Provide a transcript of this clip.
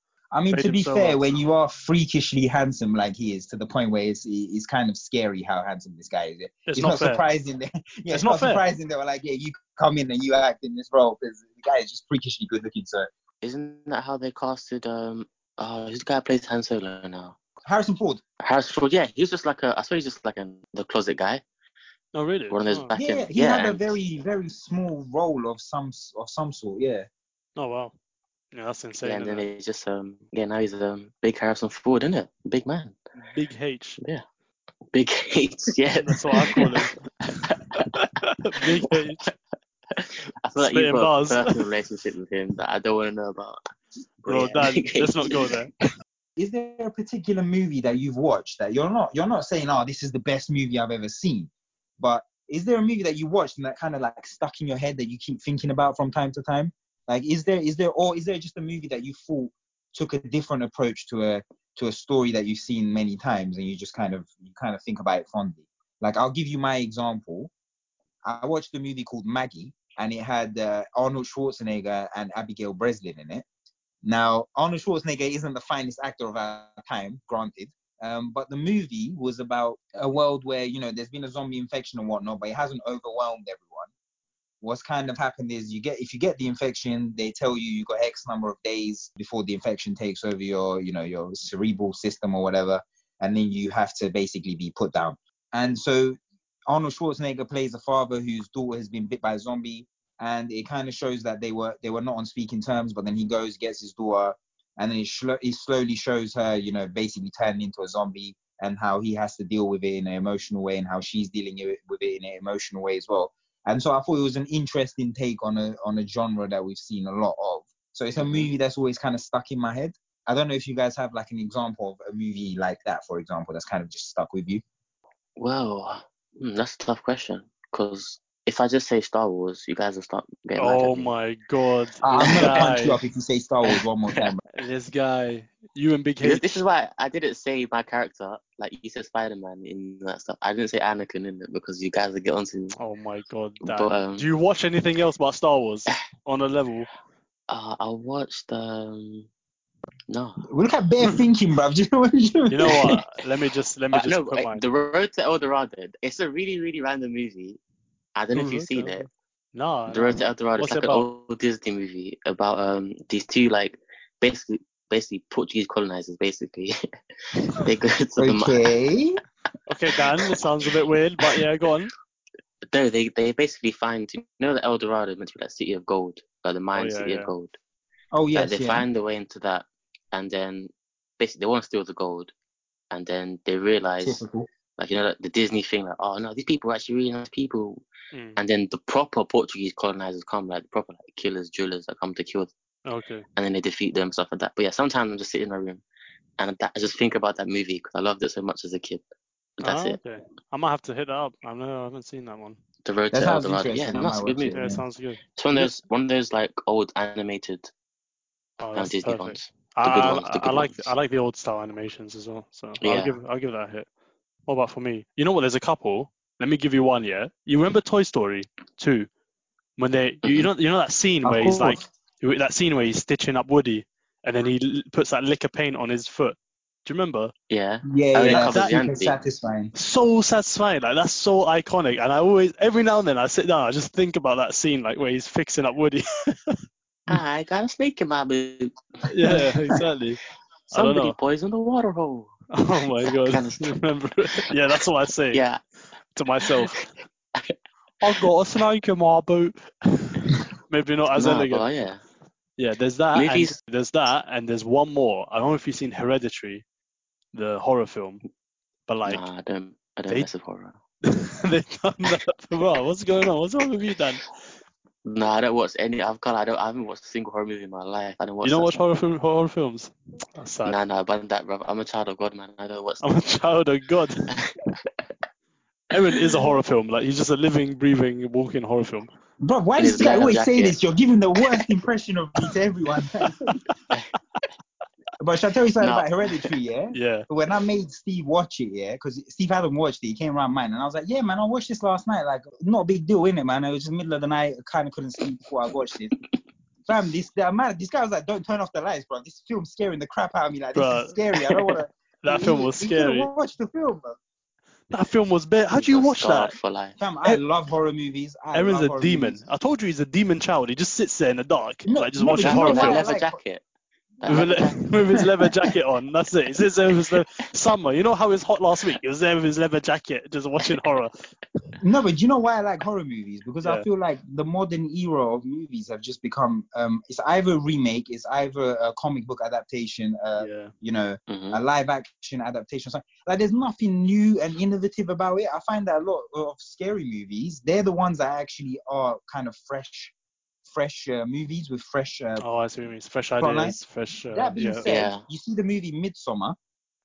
I mean, Played to him be so fair, well. when you are freakishly handsome like he is, to the point where it's, it's kind of scary how handsome this guy is. It's, It's, not, not, fair. surprising. That, yeah, it's, not not, fair. surprising they were like, yeah, you come in and you act in this role because the guy is just freakishly good looking. So Isn't that how they casted um? Oh, this guy plays Han Solo now. Harrison Ford. Harris Ford. Yeah, he's just like a. I swear he's just like a the closet guy. No, really. One of those Oh. back Yeah, end. he had a and- very, very small role of some s- of some sort. Yeah. Oh, wow. Yeah, that's insane. Yeah, and then innit? they just um. Yeah, now he's um big Harrison Ford, isn't it? Big man. Big H. Big Gates. Yeah. That's what I call him. Big H. I feel like Spitting you've got bars. a personal relationship with him that I don't want to know about. Well, Yeah. Dan, let's not go there. is there a particular movie that you've watched that you're not you're not saying oh this is the best movie i've ever seen but is there a movie that you watched and that kind of like stuck in your head that you keep thinking about from time to time like is there is there or is there just a movie that you thought took a different approach to a to a story that you've seen many times and you just kind of you kind of think about it fondly like i'll give you my example i watched a movie called maggie and it had uh, arnold schwarzenegger and abigail breslin in it now, Arnold Schwarzenegger isn't the finest actor of our time, granted. Um, but the movie was about a world where, you know, there's been a zombie infection and whatnot, but it hasn't overwhelmed everyone. What's kind of happened is you get if you get the infection, they tell you you've got X number of days before the infection takes over your, you know, your cerebral system or whatever, and then you have to basically be put down. And so Arnold Schwarzenegger plays a father whose daughter has been bit by a zombie and it kind of shows that they were they were not on speaking terms. But then he goes, gets his daughter, and then it, shlo- it slowly shows her, you know, basically turning into a zombie, and how he has to deal with it in an emotional way, and how she's dealing it- with it in an emotional way as well. And so I thought it was an interesting take on a on a genre that we've seen a lot of. So it's a Mhm. movie that's always kind of stuck in my head. I don't know if you guys have like an example of a movie like that, for example, that's kind of just stuck with you. Well, hmm, that's a tough question because if I just say Star Wars, you guys will start getting mad Oh at me. my God. Ah, I'm this gonna punch you guy. up if you say Star Wars one more time. This guy. You and Big This, H. this is why I didn't say my character, like you said Spider Man in that stuff. I didn't say Anakin in it because you guys will get onto me. Oh my God, Dan. But, um, Do you watch anything else but Star Wars on a level? Uh, I watched um No. Look at bare thinking, bruv. Do you know what I'm saying? Hmm. You know what? let me just let me Uh, just no, put like, mine. The Road to El Dorado. It's a really, really random movie. I don't know if Mm-hmm, you've seen it. No. The Road to El Dorado. What's It's it like an old Disney movie about um these two like basically basically Portuguese colonizers. Basically, they go to the mi- Okay. Okay, Dan, it sounds a bit weird, but yeah, go on. no, they they basically find you know the El Dorado is meant to be like city of gold, like the mine yeah, city yeah. of gold. Oh Like, yes, they yeah. find their way into that, and then basically they want to steal the gold, and then they realize Typical. like you know like the Disney thing like oh no these people are actually really nice people, Mm, and then the proper Portuguese colonizers come like the proper like killers drillers that come to kill Okay. and then they defeat them stuff like that. But yeah, sometimes I'm just sitting in my room and that, I just think about that movie because I loved it so much as a kid. But that's Oh, Ah, it. Okay. I might have to hit that up. I know I haven't seen that one. The Road That to El sounds Dorado. Yeah, interesting. I no, that's a might good watch it. movie. Yeah, Yeah. it sounds good. It's one of those one of those like old animated Oh, um, that's Disney perfect. ones. I, The good I, ones, the I good like ones. I like the old style animations as well. So I'll Yeah. give I'll give that a hit. What about for me? You know what? There's a couple. Let me give you one. Yeah. You remember Toy Story two, when they you, you Mhm. know you know that scene Of where he's like course. that scene where he's stitching up Woody, and then he l- puts that lick of paint on his foot. Do you remember? Yeah. Yeah, Oh, yeah, yeah, that's covers the super ante. satisfying. so satisfying. Like that's so iconic. And I always every now and then I sit down, I just think about that scene, like where he's fixing up Woody. I got a snake in my boot. yeah, exactly. I don't Somebody know. poisoned the water hole. Oh my That god, kind of stuff. remember? it. Yeah, that's what I say Yeah. to myself. I've got a snake in my boot. Maybe not as No, elegant. oh yeah. Yeah, there's that. Movies- And there's that, and there's one more. I don't know if you've seen Hereditary, the horror film, but like Nah, I don't I don't they- mess with horror. they've done that. Bro, what's going on? What's wrong with you, Dan? No, I don't watch any I've got I don't I haven't watched a single horror movie in my life. I don't watch you don't that watch stuff. horror, film, horror films? That's sad. No, no, but that, bruv. I'm a child of God, man. I know what's. I'm a child of God. Erin is a horror film. Like he's just a living, breathing, walking horror film. Bro, why It does is this guy leather always say jacket. this? You're giving the worst impression of me to everyone. but shall I tell you something No. about Hereditary, yeah? Yeah. When I made Steve watch it, yeah, because Steve hadn't watched it, he came around mine, and I was like, "Yeah, man, I watched this last night. Like, not a big deal, innit, man? It was just middle of the night. I kind of couldn't sleep before I watched it. Fam, this the amount, this guy was like, "Don't turn off the lights, bro. This film's scaring the crap out of me. Like, this Bruh. is scary. I don't want to." That film was He scary. couldn't watch the film, bro. That film was bad. How do you You're watch scarred that? For life. Fam, I Eh, love horror movies. I Erin's love a horror demon. movies. I told you he's a demon child. He just sits there in the dark, No, like just no, watching but you horror know why I that films leather like- jacket. That with, a leather le- jacket. with his leather jacket on. That's it. He sits there with his le- summer. You know how it was hot last week? He was there with his leather jacket, just watching horror. No, but you know why I like horror movies? Because Yeah. I feel like the modern era of movies have just become um, it's either a remake, it's either a comic book adaptation, uh, yeah. you know, Mhm. a live action adaptation. or something. Like there's nothing new and innovative about it. I find that a lot of scary movies, they're the ones that actually are kind of fresh, fresh uh, movies with fresh. Uh, Oh, I see what you mean. It's Fresh Front line. ideas, fresh. Uh, that being yeah. said, Yeah. you see the movie Midsummer.